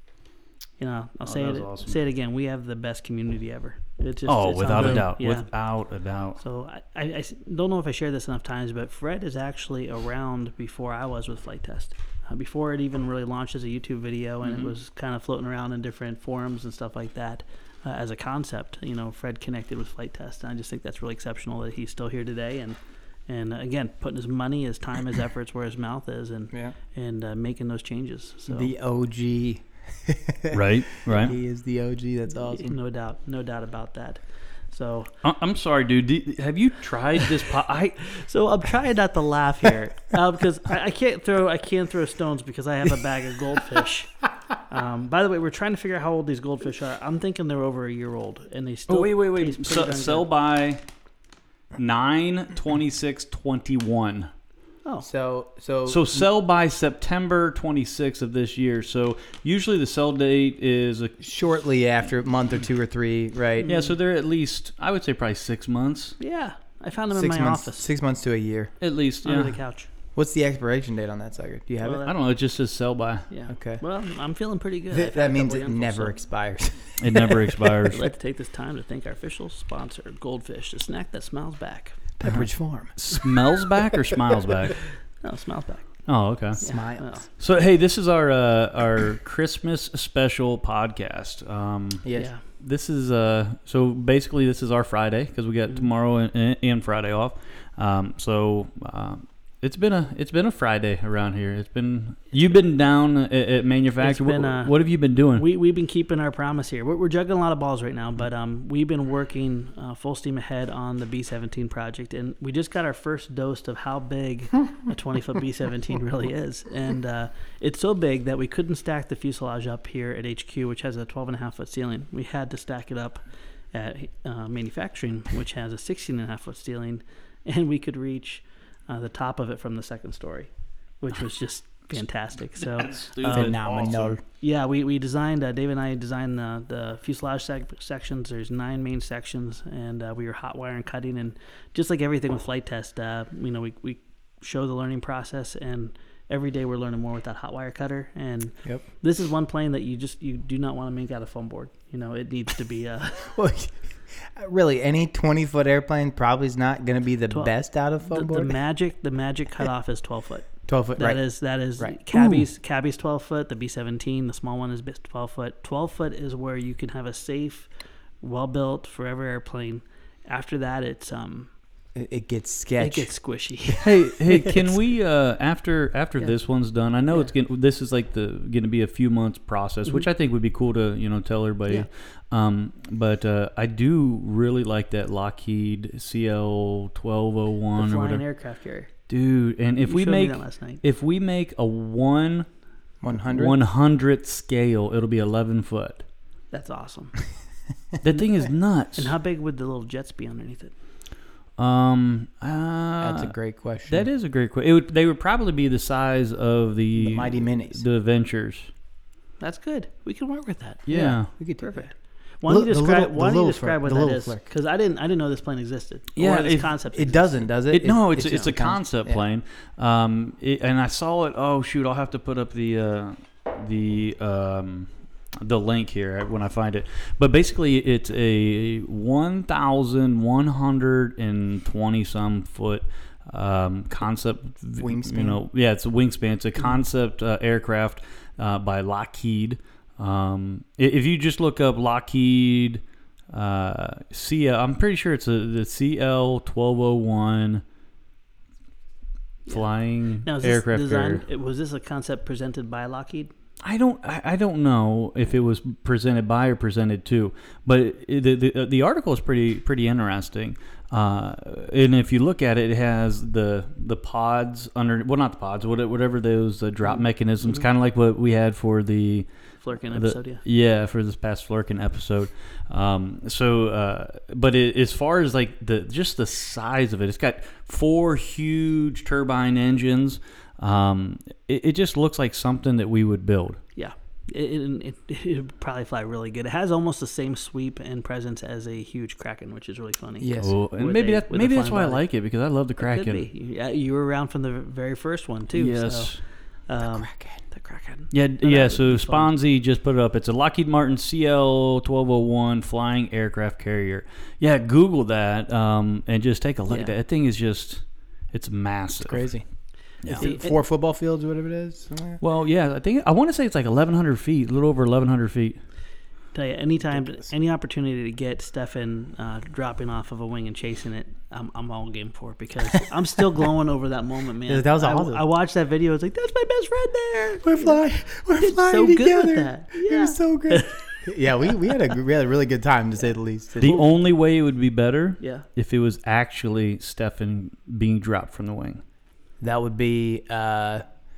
You know, I'll say Oh, that it was awesome. say it again. We have the best community ever. It's just, Oh, it's without a unreal. doubt. Yeah. Without a doubt. So I, I, I s- don't know if I shared this enough times, but Fred is actually around before I was with Flight Test. Uh, before it even really launched as a YouTube video, and Mm-hmm. it was kind of floating around in different forums and stuff like that uh, as a concept. You know, Fred connected with Flight Test, and I just think that's really exceptional that he's still here today. And and uh, again, putting his money, his time, his efforts where his mouth is, and Yeah. and uh, making those changes. So The OG. Right, right. He is the OG. That's awesome. no doubt, no doubt about that. So I- Uh, I'm sorry, dude. Do- Have you tried this? Po- I So I'm trying not to laugh here uh, because I, I can't throw I can't throw stones because I have a bag of goldfish. Um, by the way, we're trying to figure out how old these goldfish are. I'm thinking they're over a year old, and they still. Oh, wait, wait, wait. taste pretty Se- darn sell good. by 9 26 21. So, so, So sell by September 26th of this year. So usually the sell date is a. shortly after a month or two or three, right? Yeah, Mm. so they're at least, I would say probably six months. Yeah, I found them Six in my months. office Six months to a year. At least, under yeah. the couch. What's the expiration date on that sucker? Do you have Well, it? that- I don't know. It just says sell by. Yeah. Okay. Well, I'm feeling pretty good. That, I've had a that means couple it handfuls, never so expires. It never expires. I'd like to take this time to thank our official sponsor, Goldfish, the snack that smiles back. Pepperidge Farm. Smells back or smiles back? No, smiles back. Oh, okay. Smiles. So hey, this is our uh, our Christmas special podcast. Um, Yeah. Yes. yeah. this is uh so basically this is our Friday because we Mm-hmm. got tomorrow and, and Friday off. Um, so uh, it's been a it's been a Friday around here. It's been you've been down at, at manufacturer. It's been, what, uh, what have you been doing? We, we've been keeping our promise here. We're, we're juggling a lot of balls right now, but um, we've been working uh, full steam ahead on the B 17 project. And we just got our first dose of how big a 20 foot B 17 really is. And uh, it's so big that we couldn't stack the fuselage up here at HQ, which has a 12 and a half foot ceiling. We had to stack it up at uh, manufacturing, which has a 16 and a half foot ceiling. And we could reach uh, the top of it from the second story, which was just fantastic. So Phenomenal. yeah, we, we designed, uh, Dave and I designed the, the fuselage sec- sections. There's nine main sections, and uh, we were hot wiring cutting. And just like everything with flight test, uh, you know, we, we show the learning process, and every day we're learning more with that hot wire cutter. And Yep. this is one plane that you just you do not want to make out of foam board. You know, it needs to be uh, Well, really, any 20 foot airplane probably is not going to be the best out of the, foam the board. magic. The magic cutoff is 12 foot. 12 foot, That right? is that is Right. cabbies cabbies twelve foot. The B seventeen, the small one is bi- twelve foot. Twelve foot is where you can have a safe, well built forever airplane. After that, it's um It, it gets it sketchy. gets squishy. Hey, hey, can we uh, after after this one's done? I know it's going this is like the going to be a few months process, which I think would be cool to you know tell everybody. Mm-hmm. Yeah. Um, but uh, I do really like that Lockheed CL twelve oh one or Flying whatever, aircraft carrier. dude. And if You we showed me make that last night. if we make a one 100. one hundredth scale, it'll be eleven foot. That's awesome. That thing is nuts. And how big would the little jets be underneath it? Um, uh, That's a great question. That is a great question. It would, they would probably be the size of the, The Mighty Minis. the Ventures. That's good. We can work with that. Yeah. we could do Perfect. that. Why don't Look, you the describe? why little- the don't you little describe flick, what the that little is? flick. Because I didn't I didn't know this plane existed. Yeah, or this it- concept. It existed. doesn't, does it? It, no, it's it's, just a concept yeah. plane, um, it, and I saw it. Oh shoot, I'll have to put up the uh, the um, the link here when I find it. But basically, it's a one thousand one hundred and twenty some foot um, concept v- You Wingspan? know, yeah, it's a wingspan. It's a concept uh, aircraft uh, by Lockheed. Um, i- if you just look up Lockheed uh, CL, I'm pretty sure it's a, the CL 1201 flying Now, is this aircraft design, carrier. it- was this a concept presented by Lockheed? I don't I I don't know if it was presented by or presented to, but it, the, the the article is pretty pretty interesting. Uh, and if you look at it, it has the the pods under well not the pods what- whatever those uh, Mm-hmm. drop mechanisms, kind of like what we had for the Flurkin the- episode, yeah. for this past Flurkin episode. Um, so, uh, but it, as far as like the just the size of it, it's got four huge turbine engines. Um, it, it just looks like something that we would build. Yeah. It, it, it, it'd probably fly really good. It has almost the same sweep and presence as a huge Kraken, which is really funny. Yes. Oh, and With maybe a- that with a maybe that's flying why I body. like it because I love the Kraken. Could be. Yeah, you were around from the very first one too. Yes. So, um, the Kraken. Yeah, that yeah. would So be fun. Sponzi just put it up. It's a Lockheed Martin CL twelve hundred one flying aircraft carrier. Yeah, Google that um, and just take a look at Yeah. that. That thing is just it's massive. Crazy. Yeah. It- Four football fields, whatever it is. something like that. Well, yeah, I think I want to say it's like eleven hundred feet, a little over eleven hundred feet. Tell you, anytime, any opportunity to get Stefan uh, dropping off of a wing and chasing it, I'm, I'm all game for it because I'm still glowing over that moment, man. Yeah, that was I, awesome. I watched that video. It's like that's my best friend there. We're flying. We're flying so good with together. that. It Yeah. was so good. yeah, we, we had a gr- we had a really good time to say the least. The only way it would be better, Yeah. if it was actually Stefan being dropped from the wing. that would be uh,